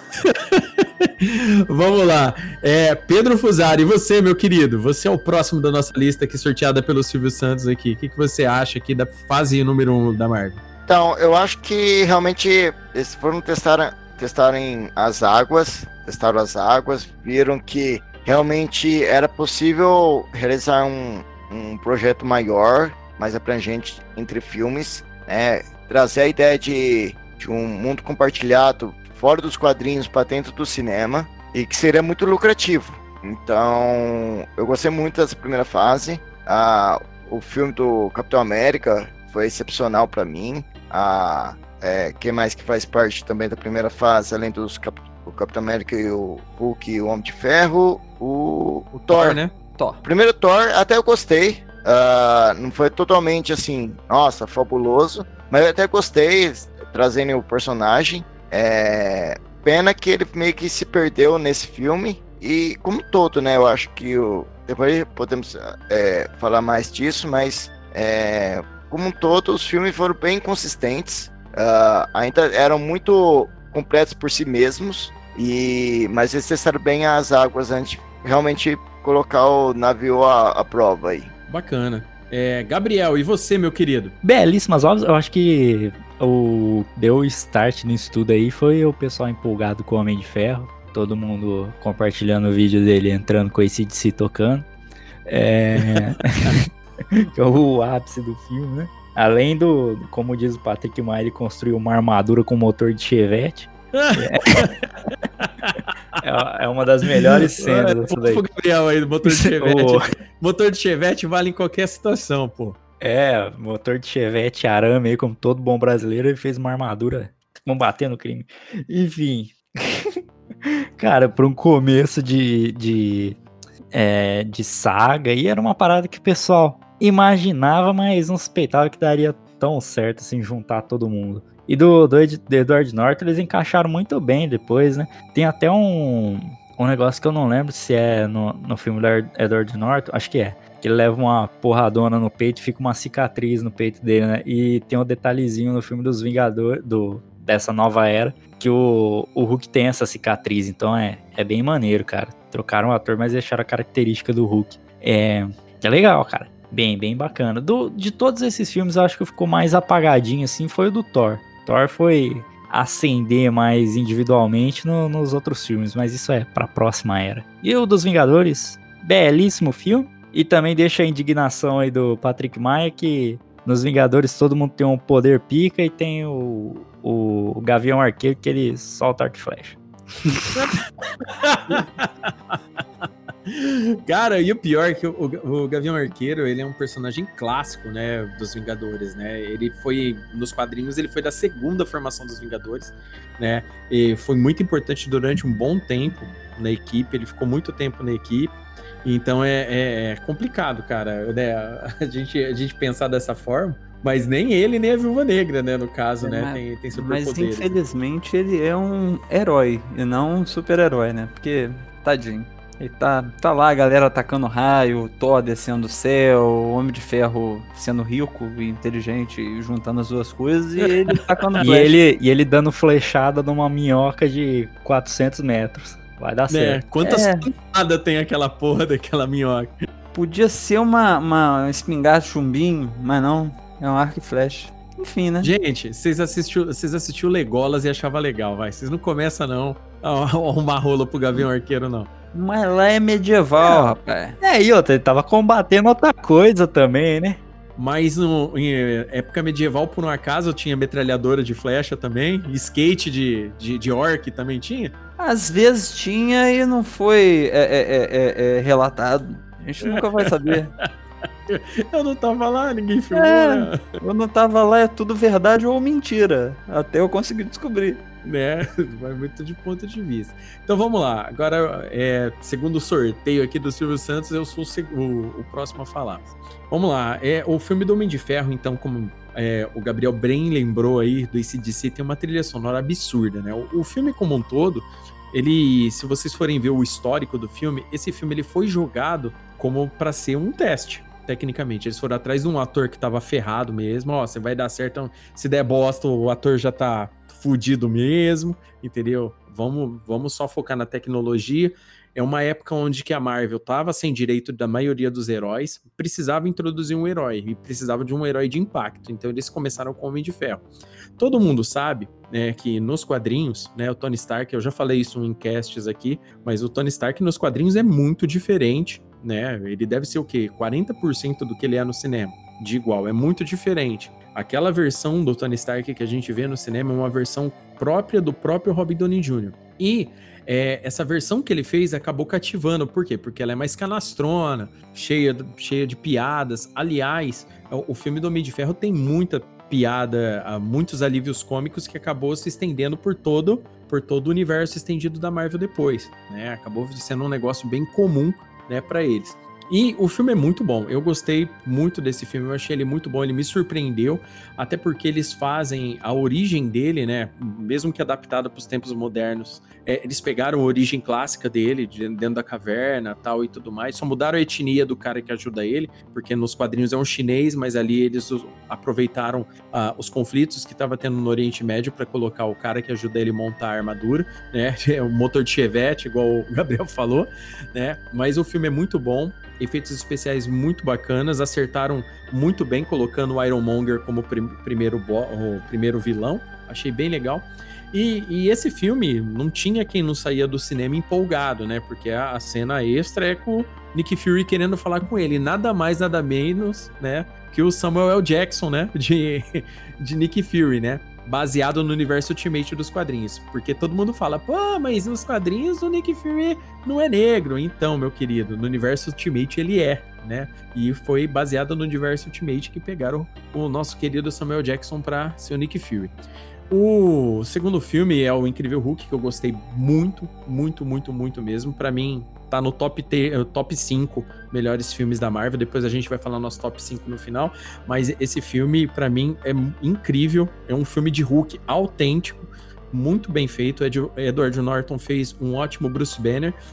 Vamos lá. É, Pedro Fusari, você, meu querido? Você é o próximo da nossa lista aqui, sorteada pelo Silvio Santos aqui. O que, que você acha aqui da fase número 1 um da Marvel? Então, eu acho que realmente eles foram testar, testarem as águas, testaram as águas, viram que realmente era possível realizar um, um projeto maior mais abrangente entre filmes, né? Trazer a ideia de, de um mundo compartilhado fora dos quadrinhos para dentro do cinema e que seria muito lucrativo. Então, eu gostei muito dessa primeira fase. Ah, o filme do Capitão América foi excepcional para mim. Ah, é, quem mais que faz parte também da primeira fase, além dos Cap o Capitão América e o Hulk e o Homem de Ferro, o, o Thor, Thor, né? Thor. Primeiro Thor, até eu gostei. Ah, não foi totalmente assim, nossa, fabuloso. Mas eu até gostei, trazendo o personagem. É, pena que ele meio que se perdeu nesse filme. E como um todo, né? Eu acho que o. Depois podemos é, falar mais disso, mas é, como um todo, os filmes foram bem consistentes. Ah, ainda eram muito completos por si mesmos. E, mas eles testaram bem as águas antes de realmente colocar o navio à, à prova aí. Bacana. É, Gabriel, e você, meu querido? Belíssimas obras. Eu acho que o deu start nisso tudo aí foi o pessoal empolgado com o Homem de Ferro. Todo mundo compartilhando o vídeo dele entrando com esse de si tocando. É... que é o ápice do filme, né? Além do, como diz o Patrick Maia, ele construiu uma armadura com motor de chevette. É, é uma das melhores cenas dessa daí. Gabriel aí do motor de chevette. O- motor de chevette vale em qualquer situação, pô. É, motor de chevette, arame aí, como todo bom brasileiro, ele fez uma armadura combatendo o crime. Enfim. Cara, para um começo de, de, é, de saga, e era uma parada que o pessoal imaginava, mas não suspeitava que daria tão certo assim, juntar todo mundo. E do, do, do Edward Norton eles encaixaram muito bem depois, né? Tem até um, um negócio que eu não lembro se é no, no filme do Edward Norton, acho que é. Que ele leva uma porradona no peito fica uma cicatriz no peito dele, né? E tem um detalhezinho no filme dos Vingadores, do, dessa nova era, que o, o Hulk tem essa cicatriz. Então é, é bem maneiro, cara. Trocaram o ator, mas deixaram a característica do Hulk. É, é legal, cara. Bem, bem bacana. Do, de todos esses filmes, acho que ficou mais apagadinho, assim, foi o do Thor. Thor foi ascender mais individualmente no- nos outros filmes, mas isso é pra próxima era. E o dos Vingadores, belíssimo filme. E também deixa a indignação aí do Patrick Maia que nos Vingadores todo mundo tem um poder pica e tem o, o Gavião Arqueiro que ele solta arco e flecha. Cara, e o pior é que o, o- o Gavião Arqueiro, ele é um personagem clássico, né, dos Vingadores, né? Ele foi, nos quadrinhos, ele foi da segunda formação dos Vingadores, né? E foi muito importante durante um bom tempo na equipe, ele ficou muito tempo na equipe. Então é, é- é complicado, cara, né? A gente, a gente pensar dessa forma, mas nem ele, nem a Viúva Negra, né, no caso, É, né, mas- tem, tem Mas superpoderes. infelizmente ele é um herói e não um super-herói, né? Porque, tadinho. Ele tá, tá lá, a galera atacando raio, o Thor descendo do céu, o Homem de Ferro sendo rico e inteligente juntando as duas coisas e ele tacando E ele, e ele dando flechada numa minhoca de 400 metros. Vai dar Né? certo. Quantas É. toneladas tem aquela porra daquela minhoca? Podia ser uma, uma espingarda chumbinho, mas não. É um arco e flecha. Enfim, né? Gente, vocês assistiu, vocês assistiu Legolas e achava legal, vai. Vocês não começam, não, a arrumar rolo pro Gavião Arqueiro, não. Mas lá é medieval, rapaz. É, e outra, ele tava combatendo outra coisa também, né? Mas no, em época medieval, por um acaso, tinha metralhadora de flecha também. Skate de, de, de orc também tinha. Às vezes tinha e não foi é, é, é, é, é, relatado. A gente nunca vai saber. Eu não tava lá, ninguém filmou. É. né? Eu não tava lá, é tudo verdade ou mentira. Até eu conseguir descobrir. né? Vai muito de ponto de vista. Então vamos lá. Agora, é, segundo o sorteio aqui do Silvio Santos, eu sou o, o- o próximo a falar. Vamos lá. É, o filme do Homem de Ferro, então, como é, o Gabriel Bren lembrou aí do ACDC, tem uma trilha sonora absurda, né? O, o filme como um todo, ele, se vocês forem ver o histórico do filme, esse filme ele foi jogado como para ser um teste. Tecnicamente, eles foram atrás de um ator que tava ferrado mesmo. Ó, você vai dar certo. então, Se der bosta, o ator já tá fudido mesmo, entendeu? Vamos, vamos só focar na tecnologia. É uma época onde que a Marvel tava sem direito da maioria dos heróis, precisava introduzir um herói e precisava de um herói de impacto. Então eles começaram com o Homem de Ferro. Todo mundo sabe, né, que nos quadrinhos, né, o Tony Stark, eu já falei isso em casts aqui, mas o Tony Stark nos quadrinhos é muito diferente, né? Ele deve ser o quê? 40% do que ele é no cinema. de igual, é muito diferente. Aquela versão do Tony Stark que a gente vê no cinema é uma versão própria do próprio Robert Downey Jr. E é, essa versão que ele fez acabou cativando. Por quê? Porque ela é mais canastrona, cheia, cheia de piadas. Aliás, o, filme do Homem de Ferro tem muita piada, muitos alívios cômicos que acabou se estendendo por todo, por todo o universo estendido da Marvel depois. Né? Acabou sendo um negócio bem comum né, para eles. E o filme é muito bom. Eu gostei muito desse filme. Eu achei ele muito bom. Ele me surpreendeu, até porque eles fazem a origem dele, né? Mesmo que adaptada para os tempos modernos, é, eles pegaram a origem clássica dele, de dentro da caverna, tal e tudo mais. Só mudaram a etnia do cara que ajuda ele, porque nos quadrinhos é um chinês, mas ali eles aproveitaram uh, os conflitos que estava tendo no Oriente Médio para colocar o cara que ajuda ele a montar a armadura, né? O motor de Chevette, igual o Gabriel falou, né? Mas o filme é muito bom efeitos especiais muito bacanas, acertaram muito bem colocando o Ironmonger como prim primeiro, o primeiro vilão, achei bem legal. E, e, esse filme não tinha quem não saía do cinema empolgado, né? Porque a, a, cena extra é com Nick Fury querendo falar com ele, nada mais, nada menos, né? Que o Samuel L. Jackson, né? De, de Nick Fury, né? baseado no universo Ultimate dos quadrinhos. Porque todo mundo fala, pô, mas nos quadrinhos o Nick Fury não é negro. Então, meu querido, no universo Ultimate ele é, né? E foi baseado no universo Ultimate que pegaram o nosso querido Samuel Jackson para ser o Nick Fury. O segundo filme é o Incrível Hulk, que eu gostei muito, muito, muito, muito mesmo. Para mim, tá no top, eh, top 5 melhores filmes da Marvel. Depois a gente vai falar nosso top 5 no final. Mas esse filme, para mim, é incrível. É um filme de Hulk autêntico, muito bem feito. Edward Norton fez um ótimo Bruce Banner.